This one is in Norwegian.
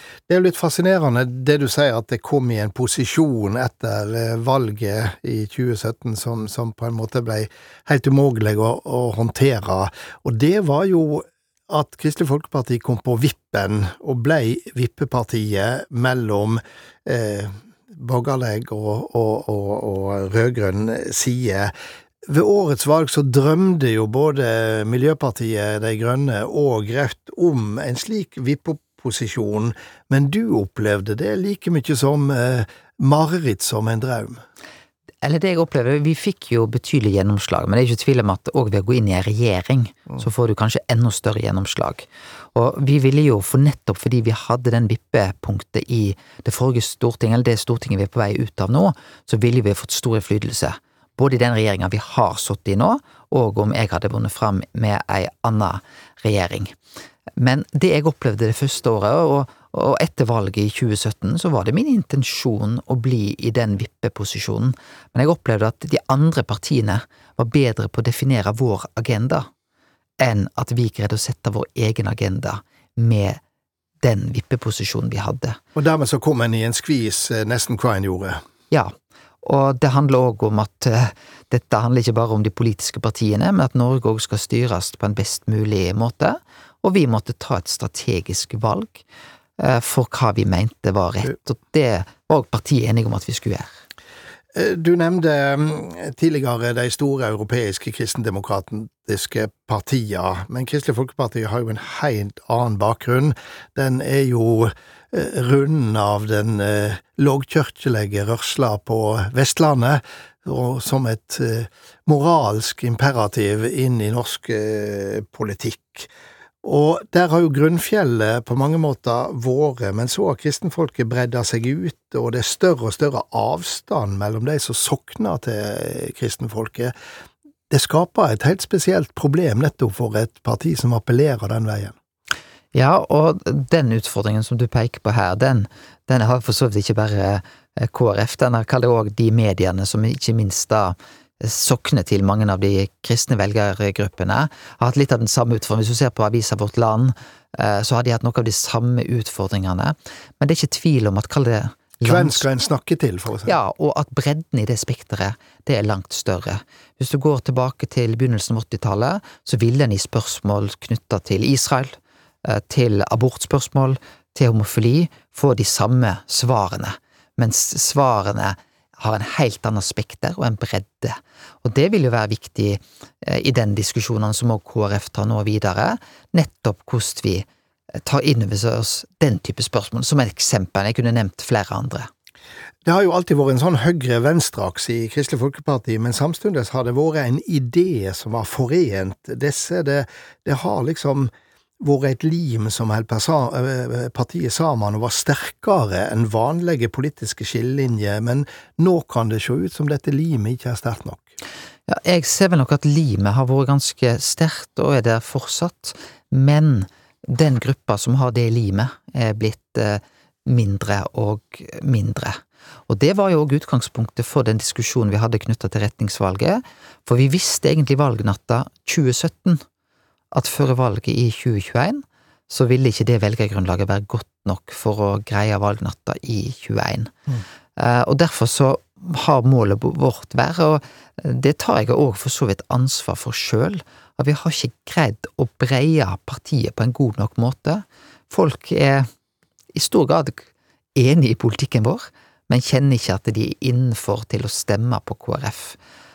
Det er jo litt fascinerende det du sier, at det kom i en posisjon etter eh, valget i 2017 som, som på en måte ble helt umulig å, å håndtere. Og det var jo at Kristelig Folkeparti kom på vippen og blei vippepartiet mellom eh, borgerlig og, og, og, og rød-grønn side. Ved årets valg så drømte jo både Miljøpartiet De Grønne og Rødt om en slik vippeposisjon, men du opplevde det like mye som eh, mareritt som en drøm? Eller det jeg opplevde, vi fikk jo betydelig gjennomslag, men det er ikke tvil om at òg ved å gå inn i en regjering, så får du kanskje enda større gjennomslag. Og vi ville jo, for nettopp fordi vi hadde den vippepunktet i det forrige storting, eller det stortinget vi er på vei ut av nå, så ville vi fått stor innflytelse. Både i den regjeringa vi har sittet i nå, og om jeg hadde vunnet fram med ei anna regjering. Men det jeg opplevde det første året, og, og etter valget i 2017, så var det min intensjon å bli i den vippeposisjonen, men jeg opplevde at de andre partiene var bedre på å definere vår agenda enn at vi greide å sette vår egen agenda med den vippeposisjonen vi hadde. Og dermed så kom en i en skvis eh, nesten hva en gjorde. Ja, og det handler òg om at uh, dette handler ikke bare om de politiske partiene, men at Norge òg skal styres på en best mulig måte, og vi måtte ta et strategisk valg for hva vi mente var rett, og det var partiet enige om at vi skulle gjøre. Eh, du nevnte mm, tidligere de store europeiske kristendemokratiske partiene, men Kristelig Folkeparti har jo en helt annen bakgrunn. Den er jo Eh, runden av den eh, lågkirkelige rørsla på Vestlandet, og som et eh, moralsk imperativ inn i norsk eh, politikk. Og der har jo grunnfjellet på mange måter vært, men så har kristenfolket bredda seg ut, og det er større og større avstand mellom de som sokner til kristenfolket. Det skaper et helt spesielt problem nettopp for et parti som appellerer den veien. Ja, og den utfordringen som du peker på her, den, den har for så vidt ikke bare KrF, den det òg de mediene som ikke minst da sokner til mange av de kristne velgergruppene, har hatt litt av den samme utfordringen. Hvis du ser på avisa Vårt Land, eh, så har de hatt noe av de samme utfordringene. Men det er ikke tvil om at, kall det hvem skal en snakke til, for å si Ja, og at bredden i det spekteret, det er langt større. Hvis du går tilbake til begynnelsen av 80-tallet, så ville en i spørsmål knytta til Israel, Eh, til abortspørsmål, til homofili, få de samme svarene, mens svarene har en helt annen spekter og en bredde. Og det vil jo være viktig eh, i den diskusjonen som òg KrF tar nå videre, nettopp hvordan vi eh, tar inn over oss den type spørsmål, som et eksempel. Jeg kunne nevnt flere andre. Det har jo alltid vært en sånn høyre-venstre-akse i Kristelig Folkeparti, men samtidig har det vært en idé som har forent disse. Det, det har liksom vært et lim som holdt eh, partiet sammen og var sterkere enn vanlige politiske skillelinjer, men nå kan det se ut som dette limet ikke er sterkt nok. Ja, jeg ser vel nok at limet har vært ganske sterkt, og er der fortsatt, men den gruppa som har det limet, er blitt eh, mindre og mindre. Og det var jo òg utgangspunktet for den diskusjonen vi hadde knytta til retningsvalget, for vi visste egentlig valgnatta 2017 at før valget i 2021 så ville ikke det velgergrunnlaget være godt nok for å greie valgnatta i 2021. Mm. Uh, og derfor så har målet vårt vært, og det tar jeg òg for så vidt ansvar for sjøl, at vi har ikke greid å breie partiet på en god nok måte. Folk er i stor grad enig i politikken vår, men kjenner ikke at de er innenfor til å stemme på KrF.